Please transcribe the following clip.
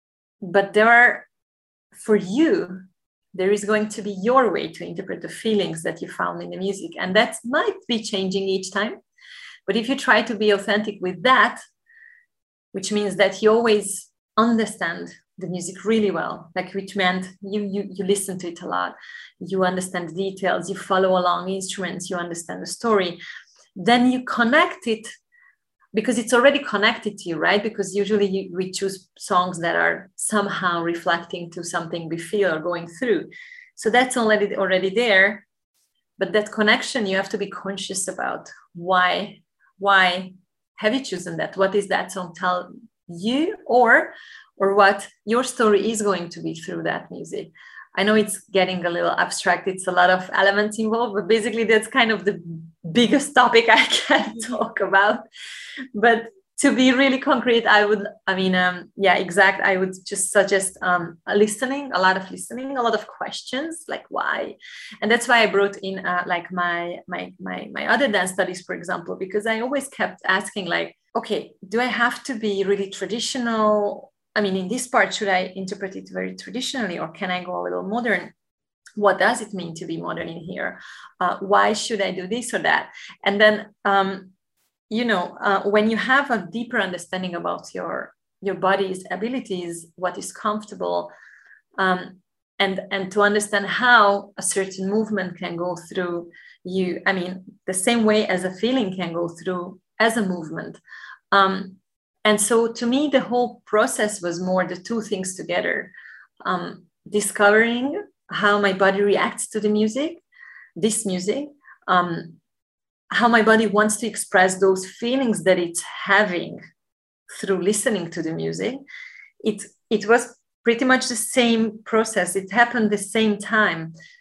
but there are for you there is going to be your way to interpret the feelings that you found in the music. And that might be changing each time. But if you try to be authentic with that which means that you always understand the music really well like which meant you you you listen to it a lot you understand the details you follow along instruments you understand the story then you connect it because it's already connected to you right? Because usually you, we choose songs that are somehow reflecting to something we feel or going through. So that's already already there. But that connection you have to be conscious about why why have you chosen that? What is that song tell you? Or or what your story is going to be through that music? I know it's getting a little abstract. It's a lot of elements involved but basically that's kind of the biggest topic i can talk about but to be really concrete i would i mean um, yeah exact i would just suggest um, listening a lot of listening a lot of questions like why. And that's why i brought in uh, like my my my my other dance studies for example because i always kept asking like okay do i have to be really traditional? I mean in this part should i interpret it very traditionally or can i go a little modern? What does it mean to be modern in here? Uh, why should i do this or that? And then um, you know uh, when you have a deeper understanding about your your body's abilities what is comfortable um, and and to understand how a certain movement can go through you i mean the same way as a feeling can go through as a movement. Um, and so to me the whole process was more the two things together. Um, discovering how my body reacts to the music this music um, how my body wants to express those feelings that it's having through listening to the music. It it was pretty much the same process. It happened the same time